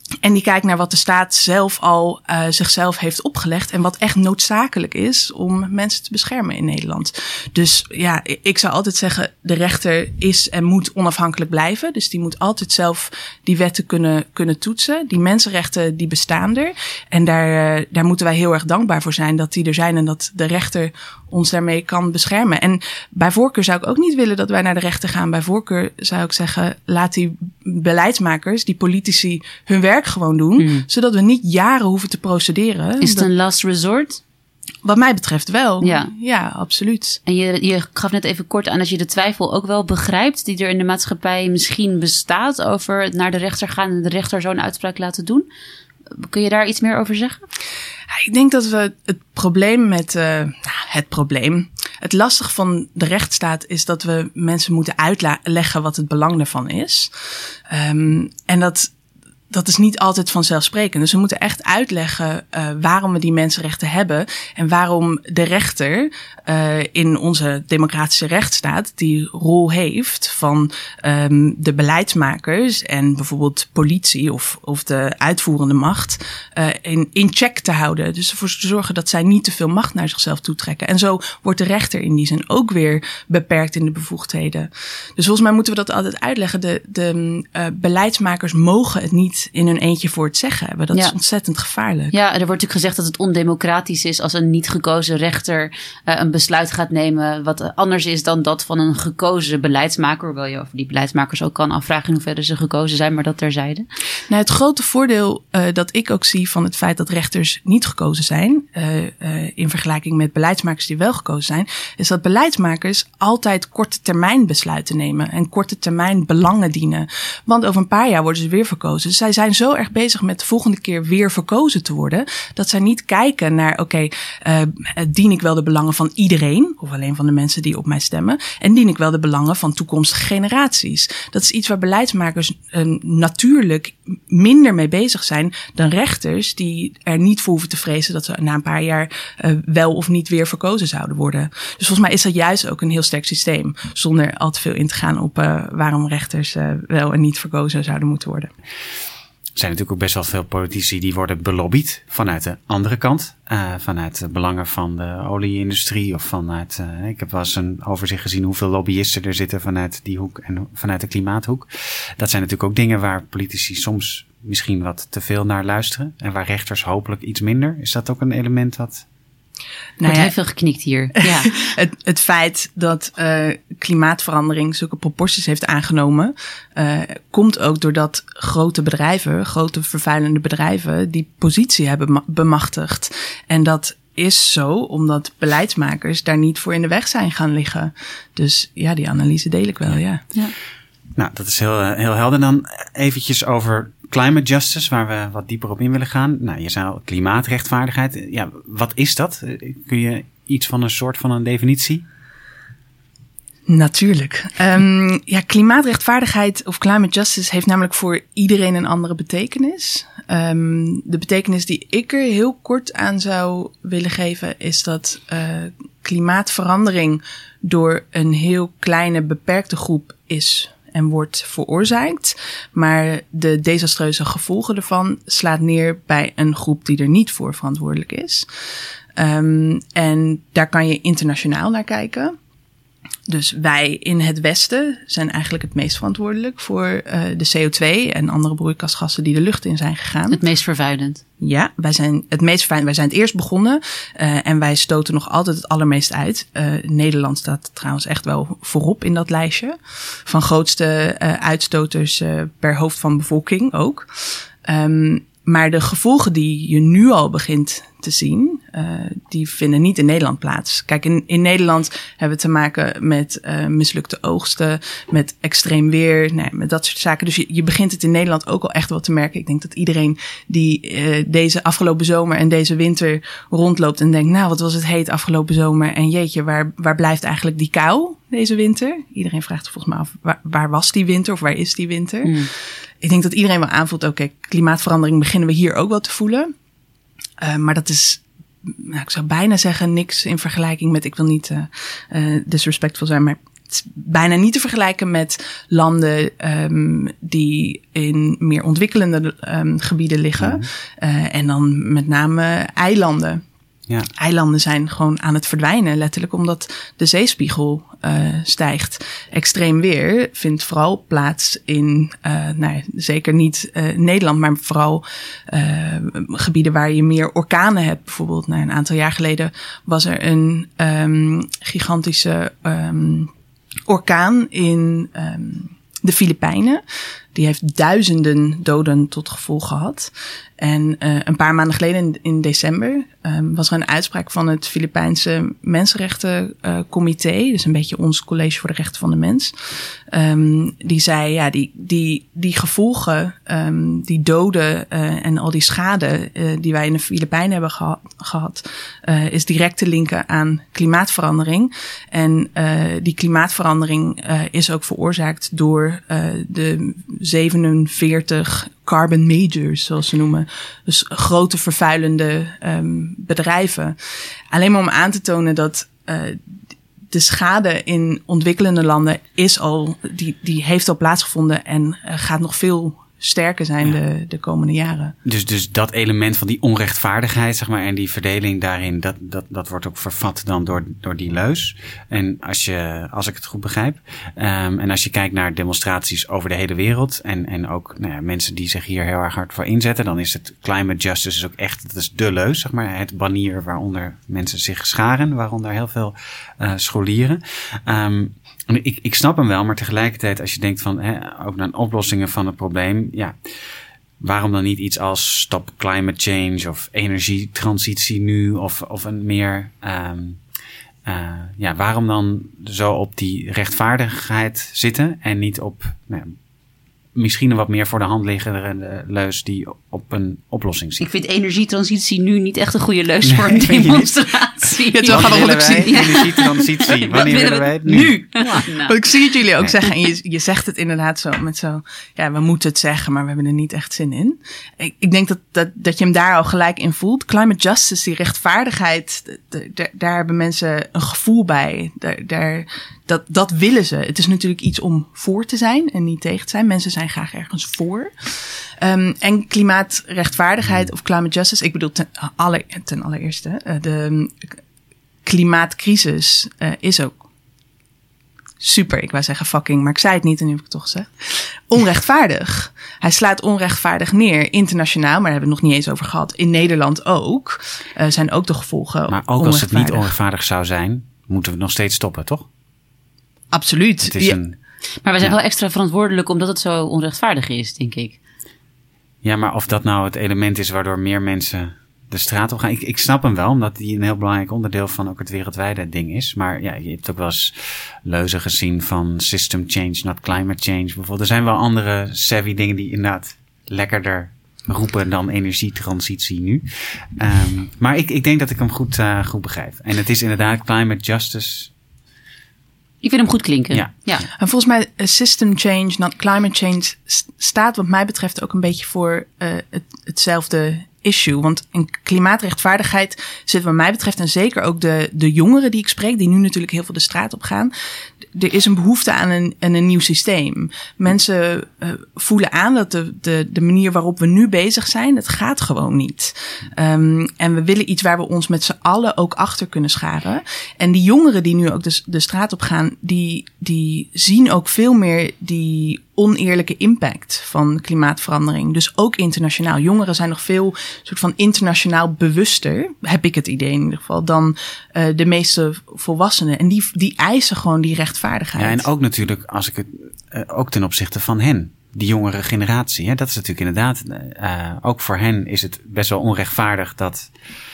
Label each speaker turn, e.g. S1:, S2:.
S1: en die kijkt naar wat de staat zelf al uh, zichzelf heeft opgelegd. En wat echt noodzakelijk is om mensen te beschermen in Nederland. Dus ja, ik zou altijd zeggen: de rechter is en moet onafhankelijk blijven. Dus die moet altijd zelf die wetten kunnen, kunnen toetsen. Die mensenrechten die bestaan er. En daar, uh, daar moeten wij heel erg dankbaar voor zijn dat die er zijn en dat de rechter ons daarmee kan beschermen. En bij voorkeur zou ik ook niet willen dat wij naar de rechter gaan. Bij voorkeur zou ik zeggen: laat die beleidsmakers, die politici, hun werk gewoon doen. Mm. Zodat we niet jaren hoeven te procederen.
S2: Is het een last resort?
S1: Wat mij betreft wel. Ja, ja absoluut.
S2: En je, je gaf net even kort aan dat je de twijfel ook wel begrijpt. die er in de maatschappij misschien bestaat. over het naar de rechter gaan en de rechter zo'n uitspraak laten doen. Kun je daar iets meer over zeggen?
S1: Ik denk dat we het probleem met. Uh, het probleem. Het lastig van de rechtsstaat is dat we mensen moeten uitleggen wat het belang daarvan is. Um, en dat dat is niet altijd vanzelfsprekend. Dus we moeten echt uitleggen uh, waarom we die mensenrechten hebben en waarom de rechter uh, in onze democratische rechtsstaat die rol heeft van um, de beleidsmakers en bijvoorbeeld politie of, of de uitvoerende macht uh, in, in check te houden. Dus ervoor te zorgen dat zij niet te veel macht naar zichzelf toetrekken. En zo wordt de rechter in die zin ook weer beperkt in de bevoegdheden. Dus volgens mij moeten we dat altijd uitleggen. De, de beleidsmakers mogen het niet in hun eentje voor het zeggen hebben. Dat ja. is ontzettend gevaarlijk.
S2: Ja, er wordt natuurlijk gezegd dat het ondemocratisch is als een niet gekozen rechter uh, een besluit gaat nemen. wat anders is dan dat van een gekozen beleidsmaker. Hoewel je over die beleidsmakers ook kan afvragen in hoeverre ze gekozen zijn, maar dat terzijde.
S1: Nou, het grote voordeel uh, dat ik ook zie van het feit dat rechters niet gekozen zijn. Uh, in vergelijking met beleidsmakers die wel gekozen zijn. is dat beleidsmakers altijd korte termijn besluiten nemen. en korte termijn belangen dienen. Want over een paar jaar worden ze weer verkozen. Zij zijn zo erg bezig met de volgende keer weer verkozen te worden. Dat zij niet kijken naar, oké, okay, uh, dien ik wel de belangen van iedereen? Of alleen van de mensen die op mij stemmen? En dien ik wel de belangen van toekomstige generaties? Dat is iets waar beleidsmakers uh, natuurlijk minder mee bezig zijn dan rechters die er niet voor hoeven te vrezen dat ze na een paar jaar wel of niet weer verkozen zouden worden. Dus volgens mij is dat juist ook een heel sterk systeem. Zonder al te veel in te gaan op waarom rechters wel en niet verkozen zouden moeten worden.
S3: Zijn natuurlijk ook best wel veel politici die worden belobbyd vanuit de andere kant. Uh, vanuit de belangen van de olieindustrie of vanuit. Uh, ik heb wel eens een overzicht gezien hoeveel lobbyisten er zitten vanuit die hoek en vanuit de klimaathoek. Dat zijn natuurlijk ook dingen waar politici soms misschien wat te veel naar luisteren. En waar rechters hopelijk iets minder. Is dat ook een element wat
S2: Nou ja, heel veel geknikt hier. Ja.
S1: het, het feit dat uh, klimaatverandering zulke proporties heeft aangenomen, uh, komt ook doordat grote bedrijven, grote vervuilende bedrijven, die positie hebben bemachtigd. En dat is zo omdat beleidsmakers daar niet voor in de weg zijn gaan liggen. Dus ja, die analyse deel ik wel, ja. ja.
S3: Nou, dat is heel, heel helder. Dan eventjes over climate justice, waar we wat dieper op in willen gaan. Nou, je al klimaatrechtvaardigheid. Ja, wat is dat? Kun je iets van een soort van een definitie?
S1: Natuurlijk. Um, ja, klimaatrechtvaardigheid of climate justice heeft namelijk voor iedereen een andere betekenis. Um, de betekenis die ik er heel kort aan zou willen geven is dat uh, klimaatverandering door een heel kleine beperkte groep is en wordt veroorzaakt. Maar de desastreuze gevolgen ervan slaat neer bij een groep die er niet voor verantwoordelijk is. Um, en daar kan je internationaal naar kijken. Dus wij in het Westen zijn eigenlijk het meest verantwoordelijk voor uh, de CO2 en andere broeikasgassen die de lucht in zijn gegaan.
S2: Het meest vervuilend.
S1: Ja, wij zijn het meest vervuilend. Wij zijn het eerst begonnen uh, en wij stoten nog altijd het allermeest uit. Uh, Nederland staat trouwens echt wel voorop in dat lijstje van grootste uitstoters per hoofd van bevolking ook. Um, maar de gevolgen die je nu al begint te zien, uh, die vinden niet in Nederland plaats. Kijk, in, in Nederland hebben we te maken met uh, mislukte oogsten, met extreem weer, met dat soort zaken. Dus je, je begint het in Nederland ook al echt wel te merken. Ik denk dat iedereen die uh, deze afgelopen zomer en deze winter rondloopt en denkt, nou, wat was het heet afgelopen zomer en jeetje, waar, waar blijft eigenlijk die kou deze winter? Iedereen vraagt volgens mij af, waar, was die winter of waar is die winter? Hmm ik denk dat iedereen wel aanvoelt, oké, klimaatverandering beginnen we hier ook wel te voelen. Uh, maar dat is, nou, ik zou bijna zeggen, niks in vergelijking met, ik wil niet uh, disrespectful zijn, maar het is bijna niet te vergelijken met landen um, die in meer ontwikkelende um, gebieden liggen. Uh, en dan met name eilanden. Ja. Eilanden zijn gewoon aan het verdwijnen, letterlijk omdat de zeespiegel uh, stijgt. Extreem weer vindt vooral plaats in, uh, nou, zeker niet uh, Nederland, maar vooral gebieden waar je meer orkanen hebt. Bijvoorbeeld, nou, een aantal jaar geleden was er een um, gigantische um, orkaan in um, de Filipijnen. Die heeft duizenden doden tot gevolg gehad. En uh, een paar maanden geleden, in, december, um, was er een uitspraak van het Filipijnse Mensenrechtencomité. Dus een beetje ons college voor de rechten van de mens. Um, die zei, ja, die, die, die gevolgen, um, die doden uh, en al die schade die wij in de Filipijnen hebben geha gehad, is direct te linken aan klimaatverandering. En die klimaatverandering is ook veroorzaakt door de 47 carbon majors, zoals ze noemen. Dus grote vervuilende um, bedrijven. Alleen maar om aan te tonen dat uh, de schade in ontwikkelende landen is al, die, die heeft al plaatsgevonden en uh, gaat nog veel sterker zijn de, de komende jaren.
S3: Dus, dus dat element van die onrechtvaardigheid, zeg maar, en die verdeling daarin, dat, dat, dat wordt ook vervat dan door, door die leus. En als je, als ik het goed begrijp, um, en als je kijkt naar demonstraties over de hele wereld en, en ook nou ja, mensen die zich hier heel erg hard voor inzetten, dan is het climate justice is ook echt, dat is de leus, zeg maar, het banier waaronder mensen zich scharen, waaronder heel veel uh, scholieren. Um, ik, ik snap hem wel, maar tegelijkertijd als je denkt van hè, ook naar oplossingen van het probleem, ja, waarom dan niet iets als stop climate change of energietransitie nu of, of een meer, um, uh, ja, waarom dan zo op die rechtvaardigheid zitten en niet op nou, misschien een wat meer voor de hand liggende leus die op een oplossing ziet.
S2: Ik vind energietransitie nu niet echt een goede leus voor een demonstratie.
S1: Ja,
S3: wat gaan we zien. Energietransitie, wanneer willen wij het nu? nu.
S1: Ja, nou. Ik zie het jullie ook zeggen en je, je zegt het inderdaad zo met zo, ja, we moeten het zeggen, maar we hebben er niet echt zin in. Ik, ik denk dat, dat, dat je hem daar al gelijk in voelt. Climate justice, die rechtvaardigheid, daar hebben mensen een gevoel bij. Daar, daar, dat, dat willen ze. Het is natuurlijk iets om voor te zijn en niet tegen te zijn. Mensen zijn graag ergens voor. Um, en klimaatrechtvaardigheid of climate justice. Ik bedoel, ten, alle, ten allereerste, uh, de klimaatcrisis uh, is ook super, ik wou zeggen fucking, maar ik zei het niet en nu heb ik het toch gezegd. Onrechtvaardig. Hij slaat onrechtvaardig neer, internationaal, maar daar hebben we het nog niet eens over gehad. In Nederland ook. Uh, zijn ook de gevolgen.
S3: Maar ook als het niet onrechtvaardig zou zijn, moeten we nog steeds stoppen, toch?
S1: Absoluut.
S3: Het is een,
S2: maar we zijn wel extra verantwoordelijk omdat het zo onrechtvaardig is, denk ik.
S3: Ja, maar of dat nou het element is waardoor meer mensen de straat op gaan. Ik, ik snap hem wel, omdat die een heel belangrijk onderdeel van ook het wereldwijde ding is. Maar ja, je hebt ook wel eens leuzen gezien van system change, not climate change. Bijvoorbeeld, er zijn wel andere savvy dingen die inderdaad lekkerder roepen dan energietransitie nu. Um, maar ik, ik denk dat ik hem goed, uh, goed begrijp. En het is inderdaad climate justice.
S2: Ik vind hem goed klinken.
S3: Ja.
S2: ja.
S1: En volgens mij system change, not climate change, staat wat mij betreft ook een beetje voor uh, het, hetzelfde issue. Want in klimaatrechtvaardigheid zit wat mij betreft en zeker ook de, de jongeren die ik spreek, die nu natuurlijk heel veel de straat op gaan. Er is een behoefte aan een, een nieuw systeem. Mensen uh, voelen aan dat de, de, de manier waarop we nu bezig zijn, dat gaat gewoon niet. Um, en we willen iets waar we ons met z'n allen ook achter kunnen scharen. En die jongeren die nu ook de, de straat op gaan, die, die zien ook veel meer die oneerlijke impact van klimaatverandering. Dus ook internationaal. Jongeren zijn nog veel soort van internationaal bewuster, heb ik het idee in ieder geval, dan uh, de meeste volwassenen. En die, die eisen gewoon die rechtvaardigheid.
S3: Ja, en ook natuurlijk, als ik het uh, ook ten opzichte van hen. Die jongere generatie. Hè? Dat is natuurlijk inderdaad, uh, ook voor hen is het best wel onrechtvaardig dat